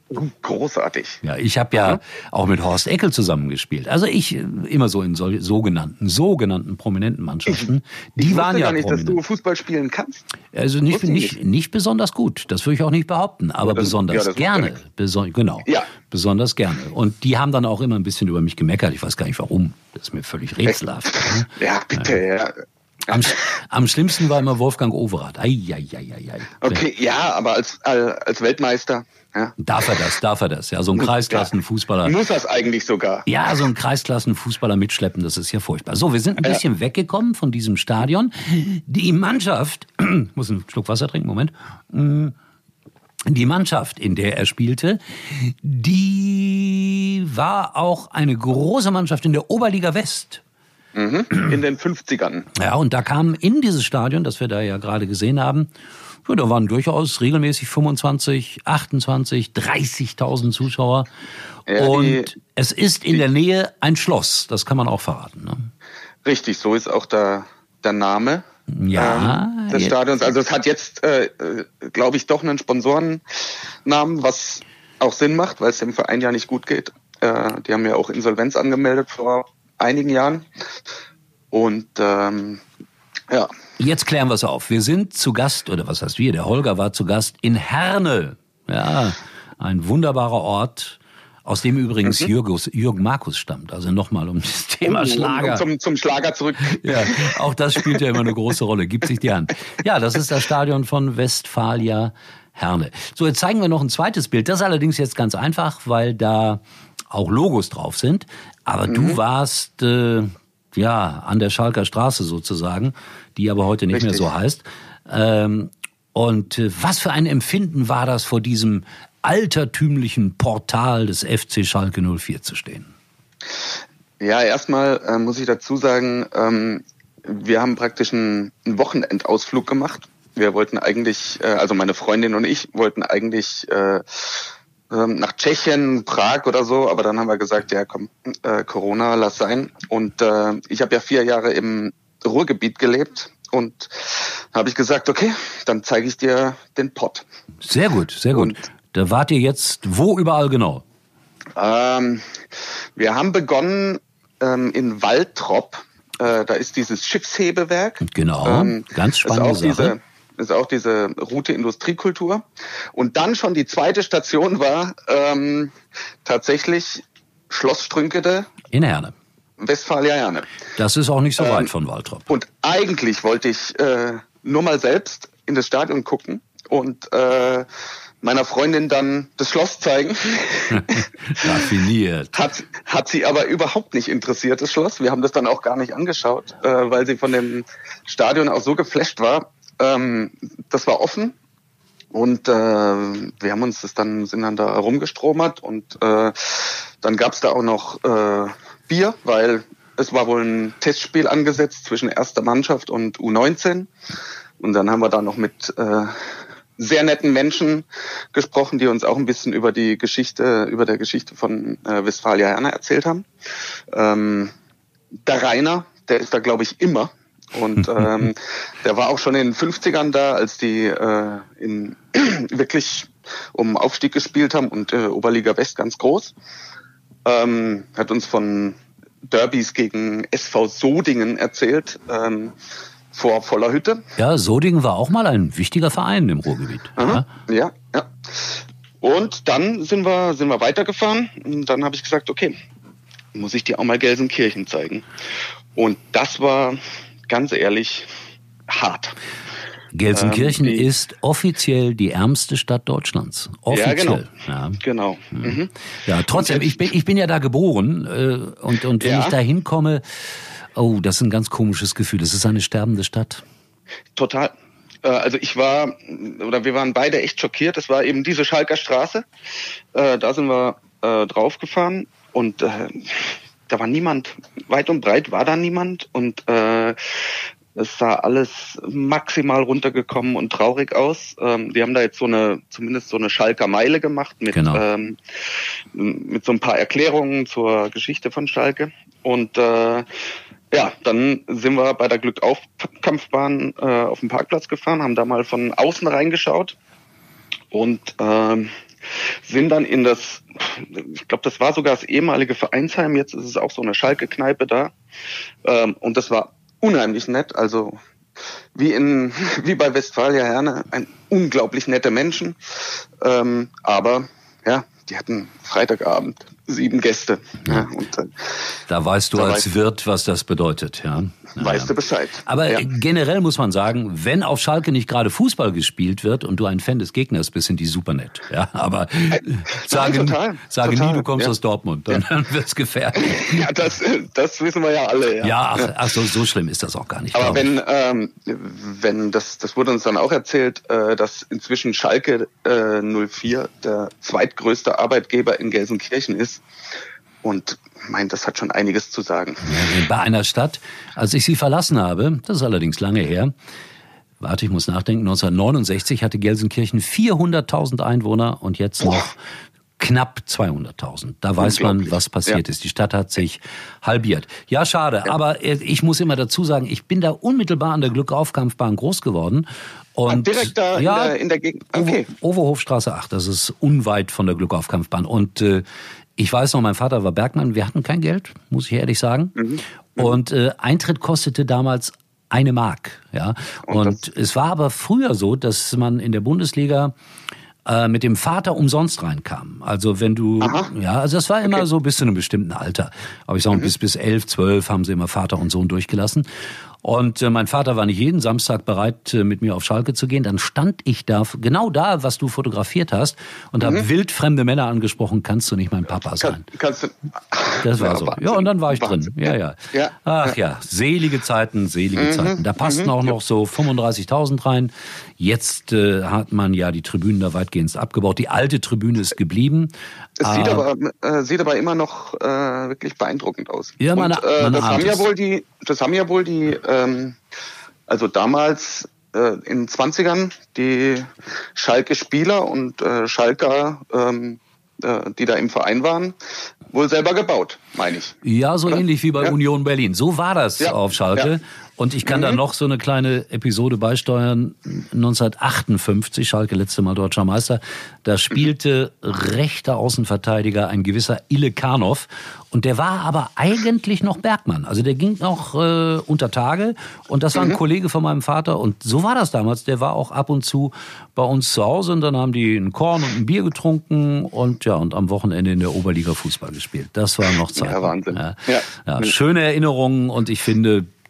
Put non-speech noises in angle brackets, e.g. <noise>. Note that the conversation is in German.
Großartig. Ja, ich habe ja mhm. auch mit Horst Eckel zusammengespielt. Also ich äh, immer so in so, sogenannten, sogenannten prominenten Mannschaften. Ich, die ich waren ja gar nicht, prominent. dass du Fußball spielen kannst. Also nicht, nicht, nicht, nicht besonders gut. Das würde ich auch nicht behaupten, aber das, besonders ja, gerne. Beson genau. Ja. Besonders gerne. Und die haben dann auch immer ein bisschen über mich gemeckert. Ich weiß gar nicht warum. Das ist mir völlig rätselhaft. Ja, bitte, ja. Am, am, schlimmsten war immer Wolfgang Overath. Ei, ei, ei, ei, ei. Okay, ja, aber als, als Weltmeister ja. Darf er das, darf er das. Ja, so ein Kreisklassenfußballer. Muss das eigentlich sogar. Ja, so ein Kreisklassenfußballer mitschleppen, das ist ja furchtbar. So, wir sind ein bisschen ja. weggekommen von diesem Stadion. Die Mannschaft, <clears throat> muss einen Schluck Wasser trinken, Moment. Mm, die Mannschaft, in der er spielte, die war auch eine große Mannschaft in der Oberliga West. Mhm. In den 50ern. Ja, und da kamen in dieses Stadion, das wir da ja gerade gesehen haben, ja, da waren durchaus regelmäßig 25, 28, 30.000 Zuschauer. Ja, und die, es ist in die, der Nähe ein Schloss, das kann man auch verraten. Ne? Richtig, so ist auch der, der Name ja, ähm, des Stadions. Also es hat jetzt, äh, äh glaube ich, doch einen Sponsorennamen, was auch Sinn macht, weil es dem Verein ja nicht gut geht. Äh, die haben ja auch Insolvenz angemeldet vor einigen Jahren. Und ähm, ja. Jetzt klären wir es auf. Wir sind zu Gast, oder was heißt wir? Der Holger war zu Gast in Herne. Ja, ein wunderbarer Ort, aus dem übrigens mhm. Jürgus, Jürgen Markus stammt. Also nochmal um das Thema oh, Schlager. Zum, zum Schlager zurück. Ja, auch das spielt ja immer eine große Rolle. Gibt sich die Hand. Ja, das ist das Stadion von Westfalia Herne. So, jetzt zeigen wir noch ein zweites Bild. Das ist allerdings jetzt ganz einfach, weil da auch Logos drauf sind. Aber mhm. du warst äh, ja an der Schalker Straße sozusagen, die aber heute nicht Richtig. mehr so heißt. Ähm, und äh, was für ein Empfinden war das, vor diesem altertümlichen Portal des FC Schalke 04 zu stehen? Ja, erstmal äh, muss ich dazu sagen, ähm, wir haben praktisch einen, einen Wochenendausflug gemacht. Wir wollten eigentlich, äh, also meine Freundin und ich wollten eigentlich äh, ähm, nach Tschechien, Prag oder so, aber dann haben wir gesagt, ja komm, äh, Corona, lass sein. Und äh, ich habe ja vier Jahre im Ruhrgebiet gelebt und habe ich gesagt, okay, dann zeige ich dir den Pott. Sehr gut, sehr gut. Und, da wart ihr jetzt wo überall genau? Ähm, wir haben begonnen ähm, in Waltrop. Äh, da ist dieses Schiffshebewerk. Genau, ähm, ganz spannende Sache. Diese, ist auch diese Route Industriekultur. Und dann schon die zweite Station war ähm, tatsächlich Schloss Strünkede. In Herne. Westfalia Herne. Das ist auch nicht so weit ähm, von Waltrop. Und eigentlich wollte ich äh, nur mal selbst in das Stadion gucken und äh, meiner Freundin dann das Schloss zeigen. <laughs> Raffiniert. Hat, hat sie aber überhaupt nicht interessiert, das Schloss. Wir haben das dann auch gar nicht angeschaut, äh, weil sie von dem Stadion auch so geflasht war, ähm, das war offen und äh, wir haben uns das dann sind dann da rumgestromert und äh, dann gab's da auch noch äh, Bier, weil es war wohl ein Testspiel angesetzt zwischen erster Mannschaft und U19 und dann haben wir da noch mit äh, sehr netten Menschen gesprochen, die uns auch ein bisschen über die Geschichte, über der Geschichte von äh, Westfalia Herne erzählt haben. Ähm, der Rainer, der ist da glaube ich immer und <laughs> ähm, der war auch schon in den 50ern da, als die äh, in <clears throat> wirklich um Aufstieg gespielt haben und äh, Oberliga West ganz groß. Ähm, hat uns von Derbys gegen SV Sodingen erzählt. Ähm, vor voller Hütte. Ja, Sodingen war auch mal ein wichtiger Verein im Ruhrgebiet. Aha, ja, ja. Und dann sind wir, sind wir weitergefahren. Und dann habe ich gesagt, okay, muss ich dir auch mal Gelsenkirchen zeigen. Und das war ganz ehrlich hart. Gelsenkirchen ähm, ist offiziell die ärmste Stadt Deutschlands. Offiziell. Ja, genau. Ja, genau. Mhm. ja trotzdem, ich bin, ich bin ja da geboren äh, und, und wenn ja. ich da hinkomme, oh, das ist ein ganz komisches Gefühl. Es ist eine sterbende Stadt. Total. Äh, also ich war, oder wir waren beide echt schockiert. Es war eben diese Schalker Straße. Äh, da sind wir äh, draufgefahren und da war niemand, weit und breit war da niemand und äh, es sah alles maximal runtergekommen und traurig aus. Ähm, wir haben da jetzt so eine, zumindest so eine Schalker Meile gemacht mit, genau. ähm, mit so ein paar Erklärungen zur Geschichte von Schalke. Und äh, ja, dann sind wir bei der Glückaufkampfbahn äh, auf dem Parkplatz gefahren, haben da mal von außen reingeschaut und ähm, sind dann in das, ich glaube, das war sogar das ehemalige Vereinsheim, jetzt ist es auch so eine Schalke-Kneipe da. Ähm, und das war unheimlich nett, also wie in <laughs> wie bei Westfalia Herne, ein unglaublich nette Menschen. Ähm, aber ja, die hatten Freitagabend sieben Gäste. Ja. und, äh, da weißt du da als Wirt, was das bedeutet, ja. Weißt du Bescheid. Aber ja. generell muss man sagen, wenn auf Schalke nicht gerade Fußball gespielt wird und du ein Fan des Gegners bist, sind die super nett. Ja, aber äh, <laughs> sage, total, sage total. nie, du kommst ja. aus Dortmund, dann, ja. <laughs> wird's gefährlich. Ja, das, das wissen wir ja alle. Ja, ja ach, ach so, so schlimm ist das auch gar nicht. Aber wenn, ähm, wenn das, das wurde uns dann auch erzählt, äh, dass inzwischen Schalke äh, 04 der zweitgrößte Arbeitgeber in Gelsenkirchen ist Und mein, das hat schon einiges zu sagen. Bei einer Stadt, als ich sie verlassen habe, das ist allerdings lange her, warte, ich muss nachdenken, 1969 hatte Gelsenkirchen 400.000 Einwohner und jetzt noch knapp 200.000. Da weiß man, was passiert ja. ist. Die Stadt hat sich halbiert. Ja, schade. Ja. Aber äh, ich muss immer dazu sagen, ich bin da unmittelbar an der Glückaufkampfbahn groß geworden. Und ah, direkt da ja, in, der, in der Gegend. Okay. Overhofstraße 8, das ist unweit von der Glückaufkampfbahn. Und äh, ich weiß noch, mein Vater war Bergmann, wir hatten kein Geld, muss ich ehrlich sagen. Mhm. Mhm. Und äh, Eintritt kostete damals eine Mark. Ja? Und, und es war aber früher so, dass man in der Bundesliga äh, mit dem Vater umsonst reinkam. Also wenn du, Aha. ja, also das war immer okay. so bis zu einem bestimmten Alter. Aber ich sage mhm. bis bis elf, zwölf haben sie immer Vater und Sohn durchgelassen. Und äh, mein Vater war nicht jeden Samstag bereit, äh, mit mir auf Schalke zu gehen. Dann stand ich da, genau da, was du fotografiert hast, und mhm. habe wildfremde Männer angesprochen, kannst du nicht mein Papa sein. Kann, kannst du, <laughs> das war ja, so. Wahnsinn. Ja, und dann war ich Wahnsinn. drin. Ja, ja, ja. Ach ja, selige Zeiten, selige mhm. Zeiten. Da passten mhm. auch noch so 35.000 rein. Jetzt äh, hat man ja die Tribünen da weitgehend abgebaut. Die alte Tribüne ist geblieben. Es sieht, aber, äh, sieht aber immer noch äh, wirklich beeindruckend aus. Ja, meine, Und, äh, meine das, haben ja wohl die, das haben ja wohl die, ähm, also damals äh, in den 20ern, die Schalke-Spieler und äh, Schalker, ähm, äh, die da im Verein waren, wohl selber gebaut, meine ich. Ja, so Oder? ähnlich wie bei ja. Union Berlin. So war das ja. auf Schalke. Ja. Und ich kann mhm. da noch so eine kleine Episode beisteuern. 1958, Schalke letzte Mal deutscher Meister, da spielte rechter Außenverteidiger ein gewisser Ille Karnow. Und der war aber eigentlich noch Bergmann. Also der ging noch äh, unter Tage. Und das war ein mhm. Kollege von meinem Vater. Und so war das damals. Der war auch ab und zu bei uns zu Hause. Und dann haben die ein Korn und ein Bier getrunken. Und ja, und am Wochenende in der Oberliga Fußball gespielt. Das war noch Zeit. Ja, Wahnsinn. Ja. Ja. ja. schöne Erinnerungen. Und ich finde,